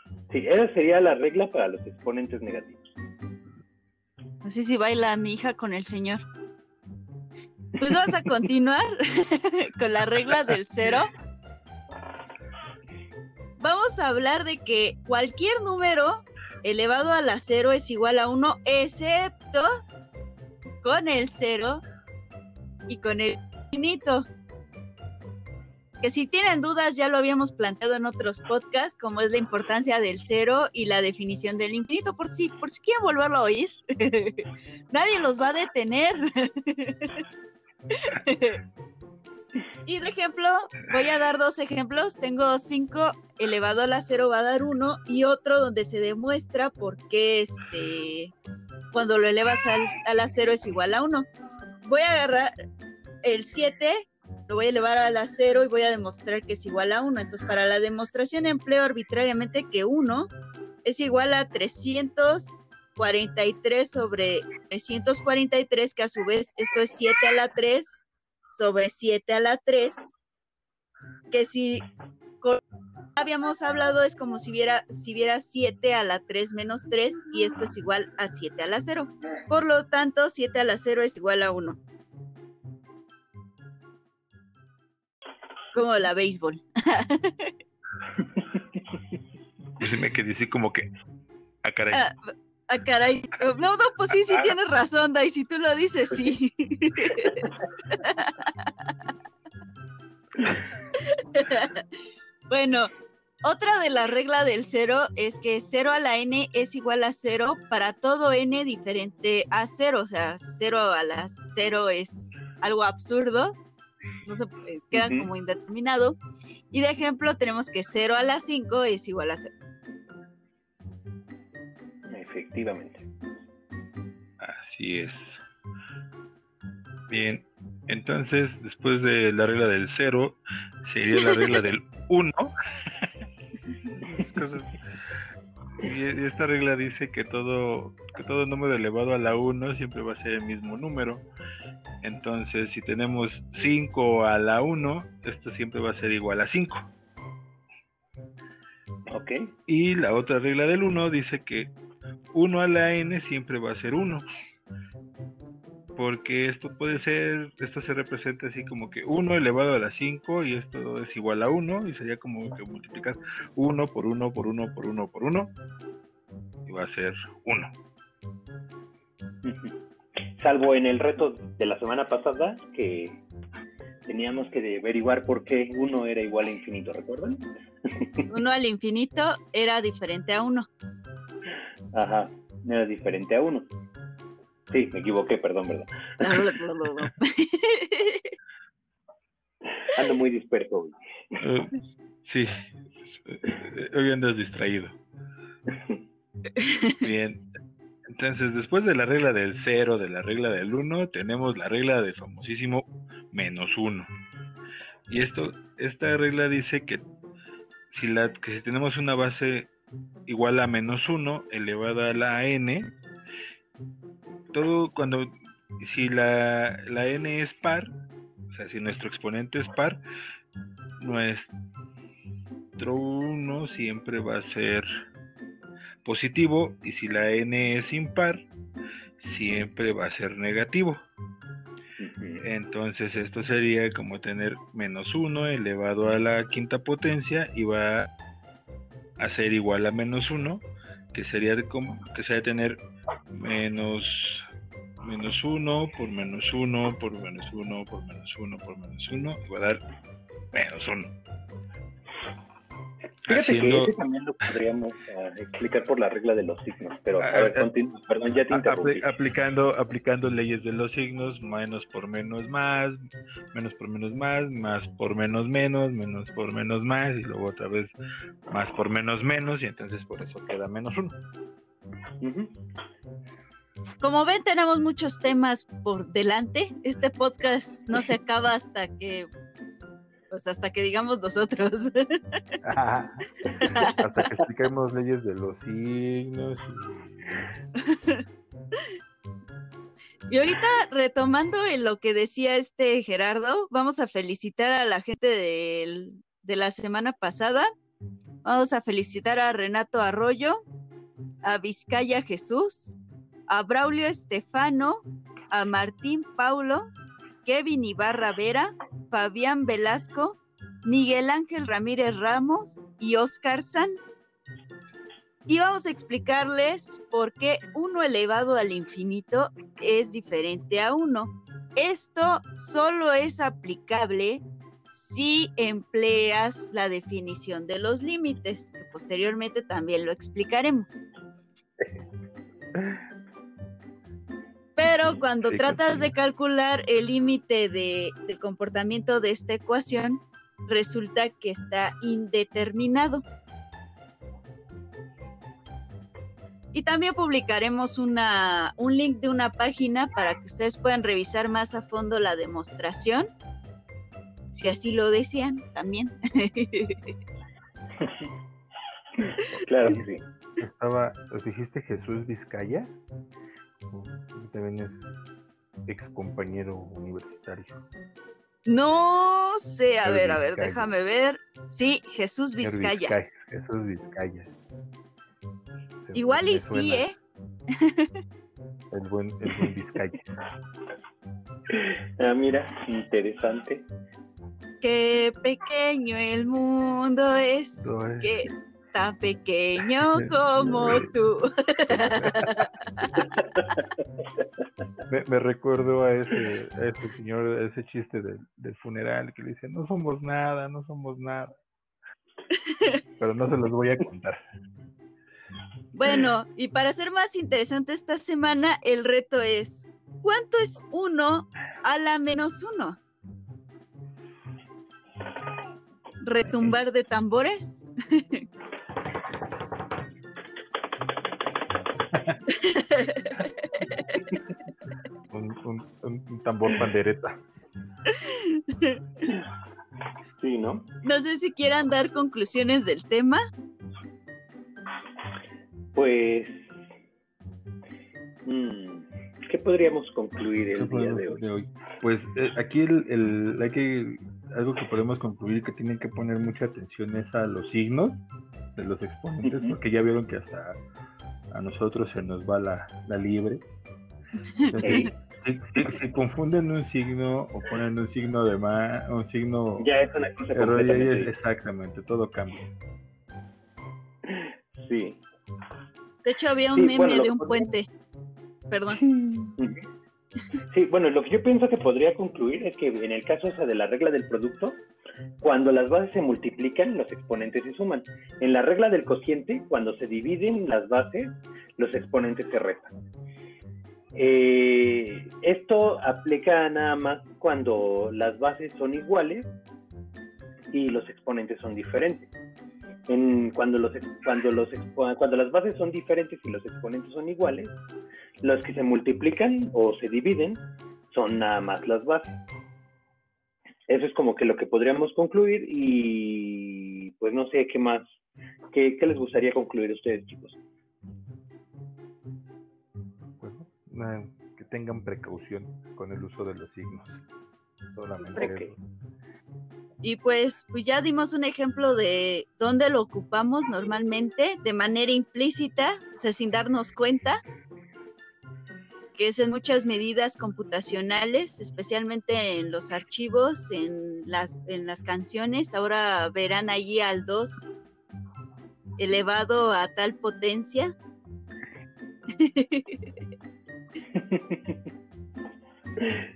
Sí, esa sería la regla para los exponentes negativos. Así si baila mi hija con el señor. Pues vamos a continuar con la regla del cero. Vamos a hablar de que cualquier número elevado a la cero es igual a uno, excepto con el cero y con el infinito. Que si tienen dudas, ya lo habíamos planteado en otros podcasts, como es la importancia del cero y la definición del infinito, por si, por si quieren volverlo a oír. Nadie los va a detener. y de ejemplo, voy a dar dos ejemplos. Tengo 5 elevado a la cero va a dar 1 y otro donde se demuestra por qué este, cuando lo elevas al, a la cero es igual a 1. Voy a agarrar el 7 lo voy a elevar a la 0 y voy a demostrar que es igual a 1. Entonces, para la demostración empleo arbitrariamente que 1 es igual a 343 sobre 343, que a su vez esto es 7 a la 3 sobre 7 a la 3, que si habíamos hablado es como si viera, si viera 7 a la 3 menos 3 y esto es igual a 7 a la 0. Por lo tanto, 7 a la 0 es igual a 1. Como la béisbol. Me quedé así como que. Ah, caray. Ah, ah, caray. No, no, pues sí, sí tienes razón, Dai. Si tú lo dices, sí. bueno, otra de la regla del cero es que 0 a la n es igual a 0 para todo n diferente a 0. O sea, 0 a la 0 es algo absurdo. No se eh, queda Ujú. como indeterminado. Y de ejemplo, tenemos que 0 a la 5 es igual a 0. Efectivamente. Así es. Bien, entonces después de la regla del cero, sería la regla del uno. Cosas- Y y esta regla dice que todo, que todo número elevado a la 1 siempre va a ser el mismo número. Entonces, si tenemos 5 a la 1, esto siempre va a ser igual a 5. Ok. Y la otra regla del 1 dice que 1 a la n siempre va a ser 1. Porque esto puede ser, esto se representa así como que 1 elevado a la 5 y esto es igual a 1 y sería como que multiplicar 1 por 1 por 1 por 1 por 1 y va a ser 1. Salvo en el reto de la semana pasada, que teníamos que averiguar por qué uno era igual a infinito, ¿recuerdan? 1 al infinito era diferente a 1. Ajá, era diferente a uno. Sí, me equivoqué, perdón, ¿verdad? Ando muy disperso hoy. Eh, sí, eh, hoy andas distraído. Bien, entonces después de la regla del 0, de la regla del 1, tenemos la regla del famosísimo menos 1. Y esto, esta regla dice que si, la, que si tenemos una base igual a menos 1 elevada a la n, todo cuando, si la, la n es par, o sea, si nuestro exponente es par, nuestro 1 siempre va a ser positivo y si la n es impar, siempre va a ser negativo. Entonces esto sería como tener menos 1 elevado a la quinta potencia y va a ser igual a menos 1, que sería, que sería tener menos menos 1 por menos 1 por menos 1 por menos 1 por menos 1 y va a dar menos 1. Fíjate que ese también lo podríamos uh, explicar por la regla de los signos, pero a, ah, ver, ah, perdón, ya te interrumpí. aplicando, aplicando leyes de los signos, menos por menos más, menos por menos más, más por menos menos, menos por menos más, y luego otra vez más por menos menos, y entonces por eso queda menos uno. Como ven, tenemos muchos temas por delante. Este podcast no se acaba hasta que pues hasta que digamos nosotros. hasta que expliquemos leyes de los signos. Y... ahorita retomando en lo que decía este Gerardo, vamos a felicitar a la gente de, de la semana pasada. Vamos a felicitar a Renato Arroyo, a Vizcaya Jesús, a Braulio Estefano, a Martín Paulo, Kevin Ibarra Vera, Fabián Velasco, Miguel Ángel Ramírez Ramos y Oscar San. Y vamos a explicarles por qué uno elevado al infinito es diferente a uno. Esto solo es aplicable si empleas la definición de los límites, que posteriormente también lo explicaremos. Pero cuando tratas de calcular el límite de, del comportamiento de esta ecuación, resulta que está indeterminado. Y también publicaremos una, un link de una página para que ustedes puedan revisar más a fondo la demostración, si así lo desean también. claro que sí. Estaba, dijiste Jesús Vizcaya? También es ex compañero universitario. No sé, a ver, a ver, déjame ver. Sí, Jesús Vizcaya. Jesús Vizcaya. Igual y sí, ¿eh? El buen, el buen Vizcaya. Ah, mira, interesante. Qué pequeño el mundo es. Que tan pequeño como tú. me, recuerdo a ese, ese señor, a ese chiste del, del, funeral que le dice, no somos nada, no somos nada. Pero no se los voy a contar. Bueno, y para ser más interesante esta semana, el reto es, ¿cuánto es uno a la menos uno? ¿Retumbar de tambores? un, tambor pandereta. Sí, ¿no? No sé si quieran dar conclusiones del tema. Pues, mm, ¿qué podríamos concluir el día de hoy? Pues eh, aquí el, hay que, algo que podemos concluir que tienen que poner mucha atención es a los signos de los exponentes, porque ya vieron que hasta a nosotros se nos va la, la libre. si, confunden un signo o ponen un signo de más, un signo... Ya es una cosa Exactamente, todo cambia. Sí. De hecho había un meme de un puente. Perdón. Sí, bueno, lo que yo pienso que podría concluir es que en el caso de la regla del producto, cuando las bases se multiplican, los exponentes se suman. En la regla del cociente, cuando se dividen las bases, los exponentes se restan. Eh, esto aplica nada más cuando las bases son iguales y los exponentes son diferentes. los, cuando las bases son diferentes y los exponentes son iguales, los que se multiplican o se dividen son nada más las bases. eso es como que lo que podríamos concluir y pues no sé qué más, qué, qué les gustaría concluir a ustedes, chicos. Bueno, que tengan precaución con el uso de los signos. Solamente eso. Y pues, pues ya dimos un ejemplo de dónde lo ocupamos normalmente de manera implícita, o sea, sin darnos cuenta, que es en muchas medidas computacionales, especialmente en los archivos, en las, en las canciones. Ahora verán allí al 2 elevado a tal potencia.